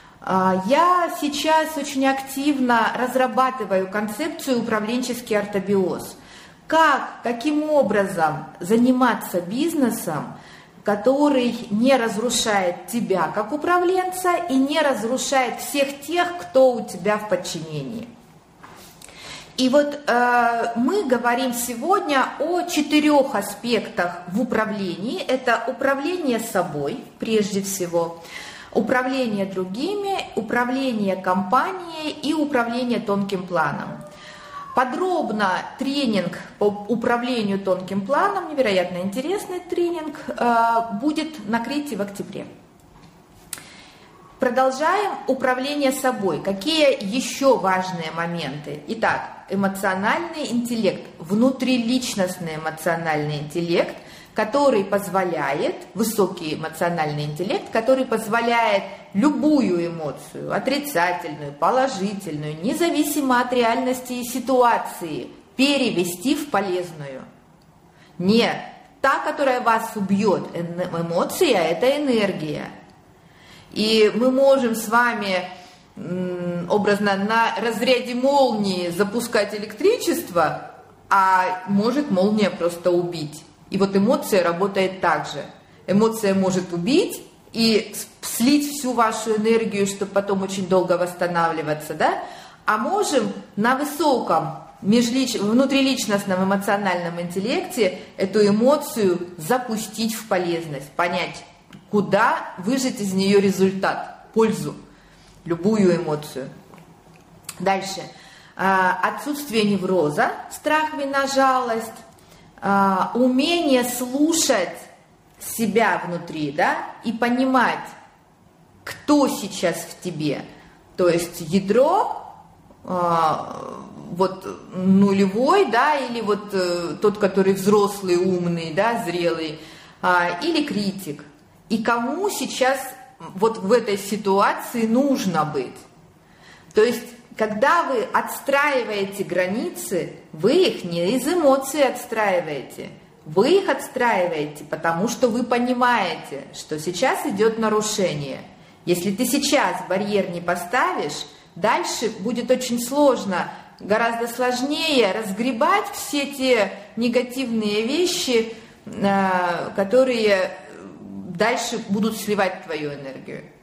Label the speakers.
Speaker 1: Я сейчас очень активно разрабатываю концепцию управленческий ортобиоз. Как, каким образом заниматься бизнесом, который не разрушает тебя как управленца и не разрушает всех тех, кто у тебя в подчинении. И вот э, мы говорим сегодня о четырех аспектах в управлении. Это управление собой, прежде всего, управление другими, управление компанией и управление тонким планом. Подробно тренинг по управлению тонким планом, невероятно интересный тренинг, э, будет на Крите в октябре. Продолжаем управление собой. Какие еще важные моменты? Итак, эмоциональный интеллект, внутриличностный эмоциональный интеллект, который позволяет, высокий эмоциональный интеллект, который позволяет любую эмоцию, отрицательную, положительную, независимо от реальности и ситуации, перевести в полезную. Не та, которая вас убьет, эмоция – это энергия. И мы можем с вами образно на разряде молнии запускать электричество, а может молния просто убить. И вот эмоция работает так же. Эмоция может убить и слить всю вашу энергию, чтобы потом очень долго восстанавливаться, да? А можем на высоком межлич... внутриличностном эмоциональном интеллекте эту эмоцию запустить в полезность, понять, куда выжать из нее результат, пользу любую эмоцию. Дальше. А, отсутствие невроза, страх, вина, жалость, а, умение слушать себя внутри, да, и понимать, кто сейчас в тебе. То есть ядро, а, вот нулевой, да, или вот э, тот, который взрослый, умный, да, зрелый, или критик. И кому сейчас вот в этой ситуации нужно быть. То есть, когда вы отстраиваете границы, вы их не из эмоций отстраиваете, вы их отстраиваете, потому что вы понимаете, что сейчас идет нарушение. Если ты сейчас барьер не поставишь, дальше будет очень сложно, гораздо сложнее разгребать все те негативные вещи, э, которые дальше будут сливать твою энергию.